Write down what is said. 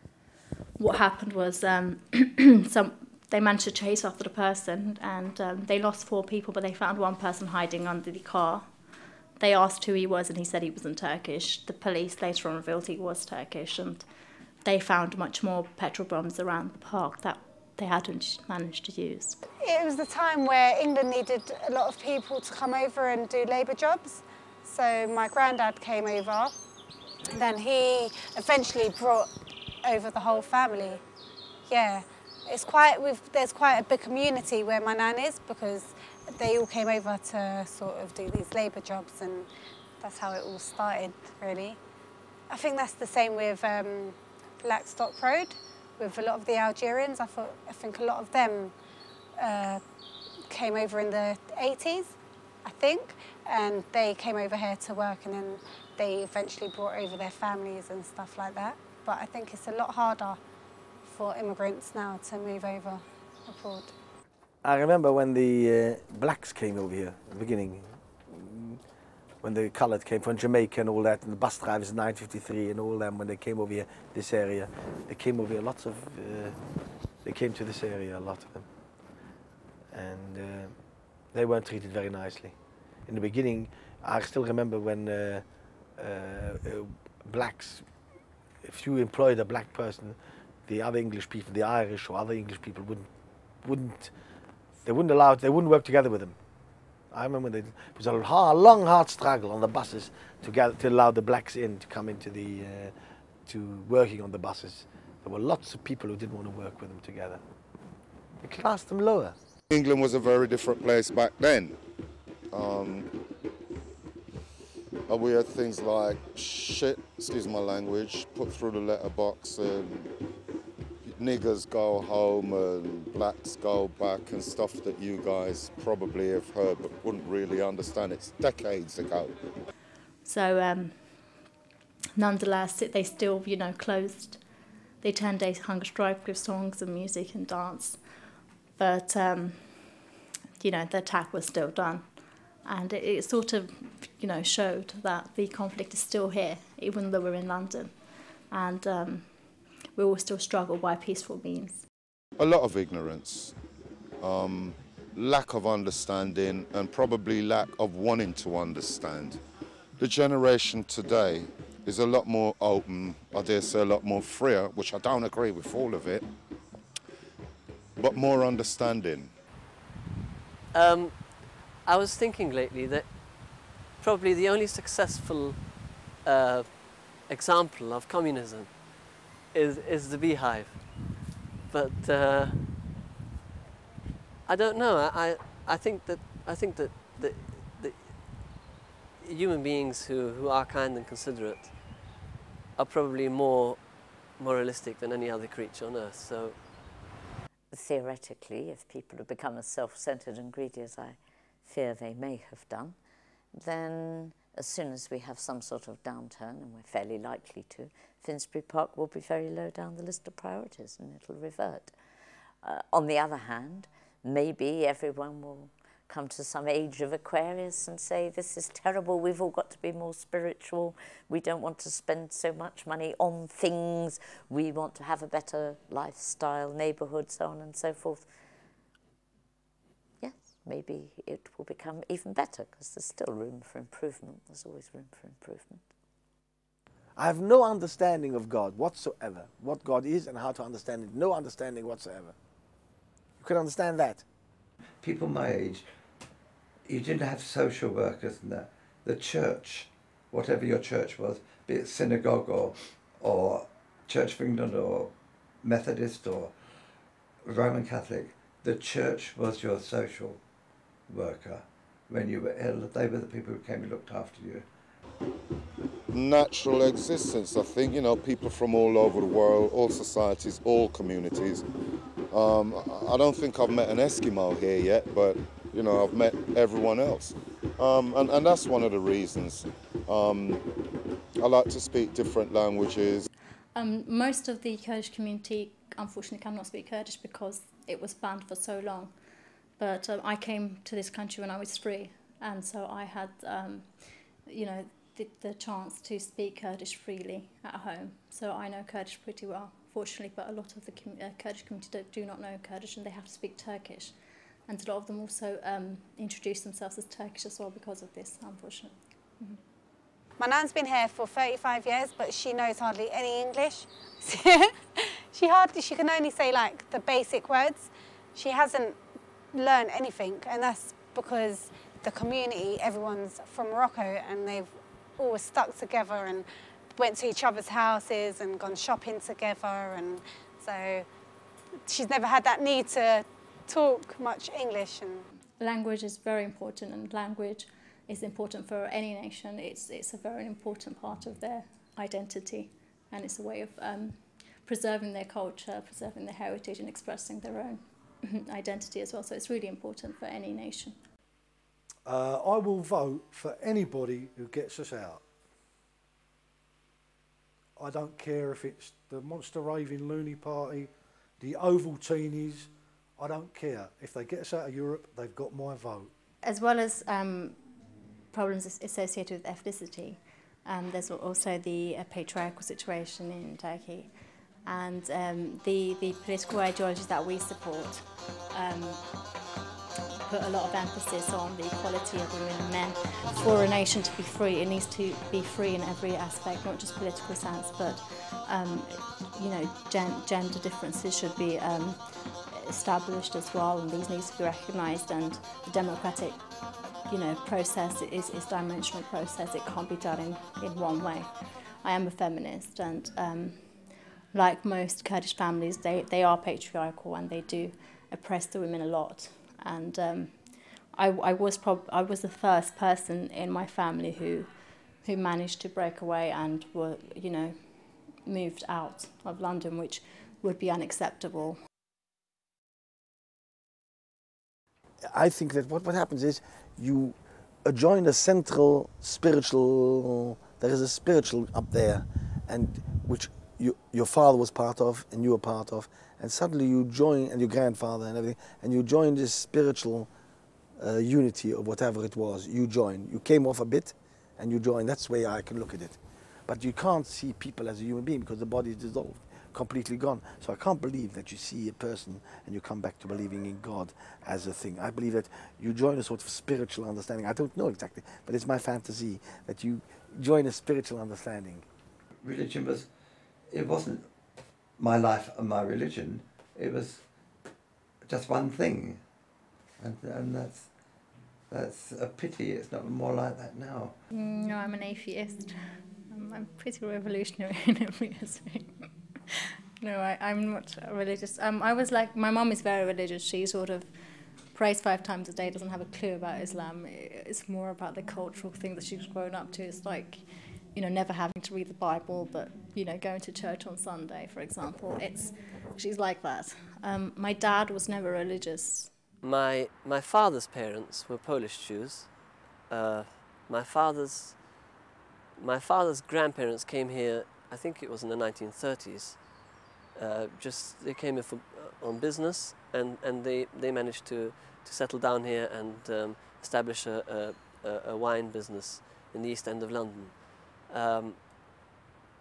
What happened was um, some they managed to chase after the person, and um, they lost four people, but they found one person hiding under the car. They asked who he was, and he said he wasn't Turkish. The police later on revealed he was Turkish, and they found much more petrol bombs around the park that they hadn't managed to use. It was the time where England needed a lot of people to come over and do labour jobs. So my granddad came over. And then he eventually brought over the whole family. Yeah, it's quite. There's quite a big community where my nan is because they all came over to sort of do these labour jobs, and that's how it all started, really. I think that's the same with um, Blackstock Road with a lot of the Algerians. I, thought, I think a lot of them uh, came over in the 80s, I think, and they came over here to work and then they eventually brought over their families and stuff like that. But I think it's a lot harder for immigrants now to move over abroad. I remember when the uh, blacks came over here at the beginning, when the coloured came from Jamaica and all that, and the bus drivers in 1953 and all them, when they came over here, this area, they came over here, lots of, uh, they came to this area, a lot of them. And uh, they weren't treated very nicely. In the beginning, I still remember when uh, uh, uh, blacks, if you employed a black person, the other English people, the Irish or other English people wouldn't, wouldn't, they wouldn't allow, it. they wouldn't work together with them. I remember they, it was a hard, long, hard struggle on the buses to, to allow the blacks in to come into the, uh, to working on the buses. There were lots of people who didn't want to work with them together. They classed them lower. England was a very different place back then. Um, we had things like shit, excuse my language, put through the letterbox and niggers go home and blacks go back and stuff that you guys probably have heard but wouldn't really understand. It's decades ago. So, um, nonetheless, they still, you know, closed. They 10 day hunger strike with songs and music and dance. But, um, you know, the attack was still done. And it, it sort of, you know, showed that the conflict is still here, even though we're in London. And um, we will still struggle by peaceful means. A lot of ignorance, um, lack of understanding, and probably lack of wanting to understand. The generation today is a lot more open, I dare say a lot more freer, which I don't agree with all of it, but more understanding. Um, I was thinking lately that probably the only successful uh, example of communism is, is the beehive. But uh, I don't know. I, I think that I think that the, the human beings who, who are kind and considerate are probably more moralistic than any other creature on earth. So theoretically, if people have become as self-centered and greedy as I fear they may have done, then as soon as we have some sort of downturn, and we're fairly likely to, Finsbury Park will be very low down the list of priorities and it'll revert. Uh, on the other hand, maybe everyone will come to some age of Aquarius and say, this is terrible, we've all got to be more spiritual, we don't want to spend so much money on things, we want to have a better lifestyle, neighbourhood, so on and so forth. Yes, maybe it will become even better because there's still room for improvement, there's always room for improvement. I have no understanding of God whatsoever, what God is and how to understand it. No understanding whatsoever. You can understand that. People my age, you didn't have social workers and that. The church, whatever your church was, be it synagogue or, or Church of England or Methodist or Roman Catholic, the church was your social worker when you were ill. They were the people who came and looked after you. Natural existence, I think, you know, people from all over the world, all societies, all communities. Um, I don't think I've met an Eskimo here yet, but, you know, I've met everyone else. Um, and, and that's one of the reasons. Um, I like to speak different languages. Um, most of the Kurdish community unfortunately cannot speak Kurdish because it was banned for so long. But um, I came to this country when I was three, and so I had, um, you know, the, the chance to speak Kurdish freely at home. So I know Kurdish pretty well, fortunately, but a lot of the com- uh, Kurdish community do, do not know Kurdish and they have to speak Turkish. And a lot of them also um, introduce themselves as Turkish as well because of this, unfortunately. Mm-hmm. My nan's been here for 35 years, but she knows hardly any English. she hardly, she can only say like the basic words. She hasn't learned anything, and that's because the community, everyone's from Morocco, and they've always stuck together and went to each other's houses and gone shopping together, and so she's never had that need to talk much English. And language is very important, and language is important for any nation. It's, it's a very important part of their identity and it's a way of um, preserving their culture, preserving their heritage and expressing their own identity as well. So it's really important for any nation. Uh, I will vote for anybody who gets us out. I don't care if it's the Monster Raving Loony Party, the Ovaltinis, I don't care. If they get us out of Europe, they've got my vote. As well as um, problems associated with ethnicity. Um, there's also the uh, patriarchal situation in Turkey. and um, the, the political ideologies that we support um, put a lot of emphasis on the equality of women and men. For a nation to be free, it needs to be free in every aspect, not just political sense, but um, you know, gen gender differences should be um, established as well, and these need to be recognised. And the democratic, you know, process is is dimensional process. It can't be done in in one way. I am a feminist, and um, like most Kurdish families, they, they are patriarchal and they do oppress the women a lot. And um, I, I, was prob- I was the first person in my family who, who managed to break away and were, you know, moved out of London, which would be unacceptable. I think that what, what happens is you join a central spiritual, there is a spiritual up there, and which you, your father was part of and you were part of, and suddenly you join, and your grandfather and everything, and you join this spiritual uh, unity of whatever it was. You join. You came off a bit, and you join. That's the way I can look at it. But you can't see people as a human being because the body is dissolved completely gone. So I can't believe that you see a person and you come back to believing in God as a thing. I believe that you join a sort of spiritual understanding. I don't know exactly, but it's my fantasy that you join a spiritual understanding. Religion was, it wasn't my life and my religion. It was just one thing, and and that's that's a pity. It's not more like that now. Mm, no, I'm an atheist. I'm, I'm pretty revolutionary in every aspect. no, I, I'm not religious. Um, I was like, my mom is very religious. She sort of prays five times a day, doesn't have a clue about Islam. It's more about the cultural thing that she's grown up to. It's like, you know, never having to read the Bible, but, you know, going to church on Sunday, for example. It's, she's like that. Um, my dad was never religious. My, my father's parents were Polish Jews. Uh, my father's my father's grandparents came here, I think it was in the 1930s, uh, just they came here for, uh, on business and, and they, they managed to, to settle down here and um, establish a, a, a, wine business in the East End of London. Um,